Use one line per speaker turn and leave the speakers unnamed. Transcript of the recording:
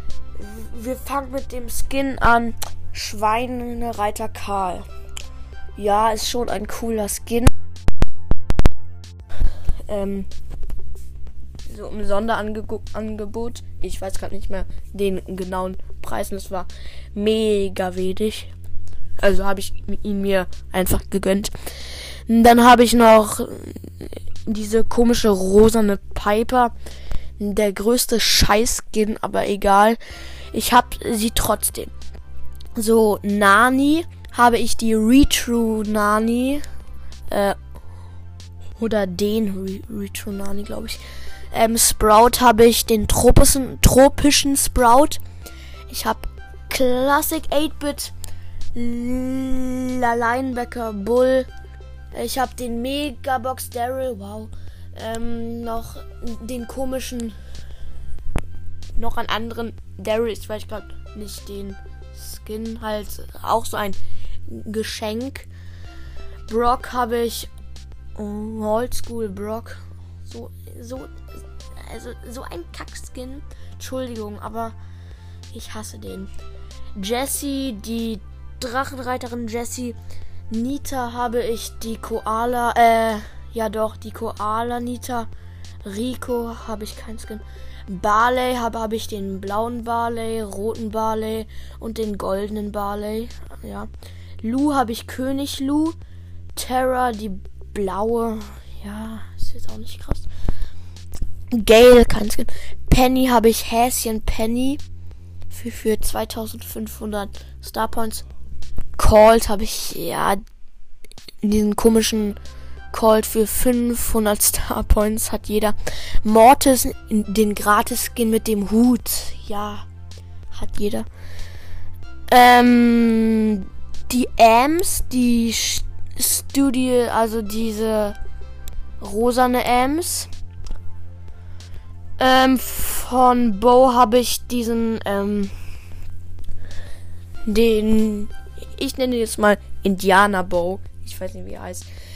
Wir fangen mit dem Skin an. Schweinereiter Karl. Ja, ist schon ein cooler Skin. Ähm, so im Sonderangebot. Ich weiß gerade nicht mehr den genauen Preis. Und es war mega wenig. Also habe ich ihn mir einfach gegönnt. Dann habe ich noch diese komische rosane Piper. Der größte Scheißskin, aber egal. Ich habe sie trotzdem. So, Nani habe ich die Retrue Nani. Äh, oder den Retrue Nani, glaube ich. Ähm, Sprout habe ich den tropischen, tropischen Sprout. Ich habe Classic 8-Bit. Linebacker Bull. Ich habe den Megabox Daryl, wow. Ähm, noch den komischen, noch einen anderen Daryl, ich weiß gerade nicht den Skin, halt auch so ein Geschenk. Brock habe ich, oh, Oldschool Brock, so, so, also so ein Kackskin. Entschuldigung, aber ich hasse den. Jessie, die Drachenreiterin Jessie Nita habe ich die Koala, äh, ja doch, die Koala Nita. Rico habe ich kein Skin. Barley habe hab ich den blauen Barley, roten Barley und den goldenen Barley. Ja. Lu habe ich König Lu. Terra die blaue. Ja, ist jetzt auch nicht krass. Gale, kein Skin. Penny habe ich Häschen Penny. Für, für 2500 Star Points. Colt habe ich, ja, diesen komischen Colt für 500 Star Points hat jeder. Mortis, den Gratis-Skin mit dem Hut, ja, hat jeder. Ähm, die Ams, die Studie, also diese rosane Ams. Ähm, von Bo habe ich diesen, ähm, den ich nenne jetzt mal Indianer Bow. Ich weiß nicht, wie er heißt.